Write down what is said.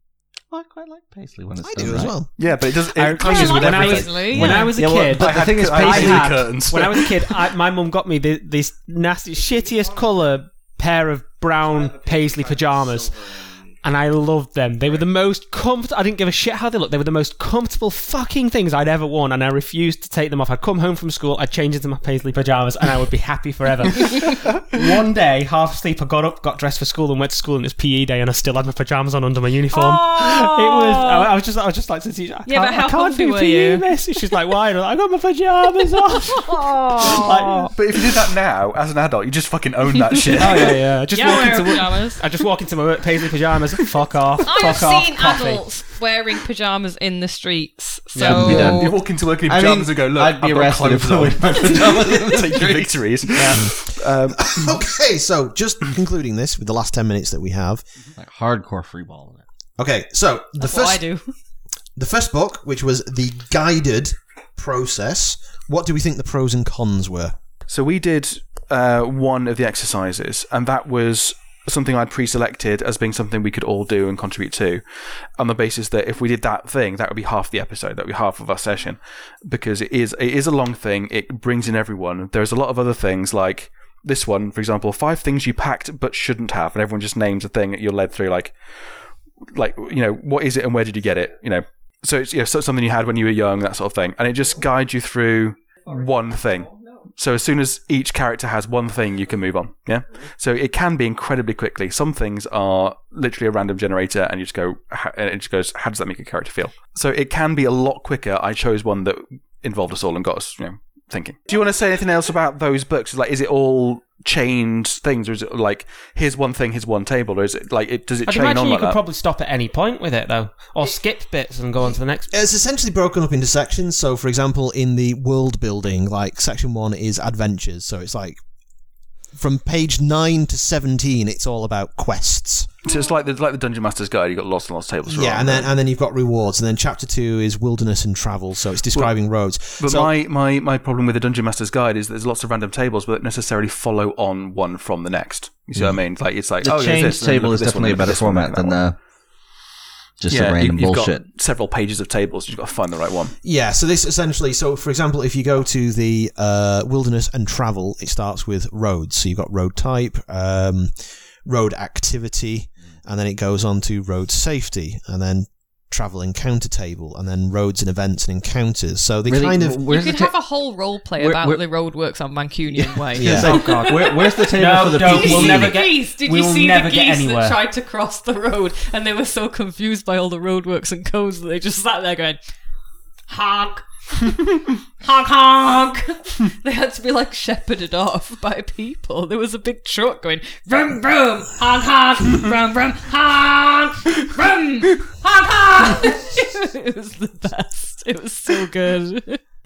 I quite like paisley when it's I done do right. as well. Yeah, but it does. It I clashes like with when I everything. was- Paisley. When yeah. I was a Yeah, well, kid, but the had thing is, cu- I had I paisley had- curtains. When I was a kid, I, my mum got me the, this nasty, shittiest colour pair of brown paisley pajamas. And I loved them. They were the most comfortable. I didn't give a shit how they looked. They were the most comfortable fucking things I'd ever worn, and I refused to take them off. I'd come home from school, I'd change into my paisley pajamas, and I would be happy forever. One day, half asleep, I got up, got dressed for school, and went to school, and it was PE day, and I still had my pajamas on under my uniform. Um, Oh, It was. I, I was just. I was just like to the teacher. I Yeah, can't, but how I can't comfy do were PE, you? miss. She's like, why? And I got my pajamas off. Like, But if you did that now, as an adult, you just fucking own that shit. oh yeah, yeah. I Just Yeah, I walk wear into work. pajamas. I just walk into my work, paisley pajamas, Fuck off. I fuck have off. Oh, seen coffee. adults wearing pajamas in the streets. So Yeah. Yeah, you walk into work in your Oh. I mean, pajamas and go, look, I'd be have arrested got if clothes I on. went in my pajamas in the Take your street. victories. Okay, so just concluding this with the last 10 minutes that we have. Like hardcore free balling it. Okay, so the that's what I first do. the first book, which was the guided process, what do we think the pros and cons were? So we did uh, one of the exercises, and that was something I'd pre-selected as being something we could all do and contribute to, on the basis that if we did that thing, that would be half the episode, that would be half of our session, because it is it is a long thing. It brings in everyone. There's a lot of other things like this one, for example, five things you packed but shouldn't have, and everyone just names a thing that you're led through, like like you know what is it and where did you get it, you know. So it's you know, so something you had when you were young, that sort of thing, and it just guides you through one thing. So as soon as each character has one thing, you can move on. Yeah. So it can be incredibly quickly. Some things are literally a random generator, and you just go, "H- and it just goes, how does that make a character feel? So it can be a lot quicker. I chose one that involved us all and got us, you know, thinking. Do you want to say anything else about those books? Like, is it all chained things, or is it like here's one thing, here's one table, or is it like it does it I'd chain imagine on you like could that? probably stop at any point with it, though, or skip bits and go on to the next. It's essentially broken up into sections. So, for example, in the world building, like section one is adventures. So it's like from page nine to seventeen, it's all about quests. so it's like the like the Dungeon Master's Guide. You have got lots and lots of tables. for yeah, all and of then uh, them. and then you've got rewards, and then chapter two is wilderness and travel. So it's describing roads. But so, my, my, my problem with the Dungeon Master's Guide is there's lots of random tables, but don't necessarily follow on one from the next. You see what I mean? It's Like it's like Mm. The oh, there's change this, and then table look is at this one, definitely a look at better this one, look format at than that one. the just yeah, the random you, have bullshit. Got several pages of tables. You've got to find the right one. yeah, so this essentially. So, for example, if you go to the uh, wilderness and travel, it starts with roads. So you've got road type, um, road activity, and then it goes on to road safety, and then travel encounter table, and then roads and events and encounters. So they Really? kind of You Where's the could ta- have a whole role play Where- about where- the roadworks on Mancunian Way. Yeah. It's like, Oh, where- where's the table No, for the don't. Did you We'll see PvP? never the get- geese? Did we you will see never the get geese anywhere. that tried to cross the road and they were so confused by all the roadworks and codes that they just sat there going, honk, honk, honk. they had to be like shepherded off by people. There was a big truck going, vroom, vroom, honk, honk, vroom, vroom, honk, vroom, honk, honk. it was the best. It was so good.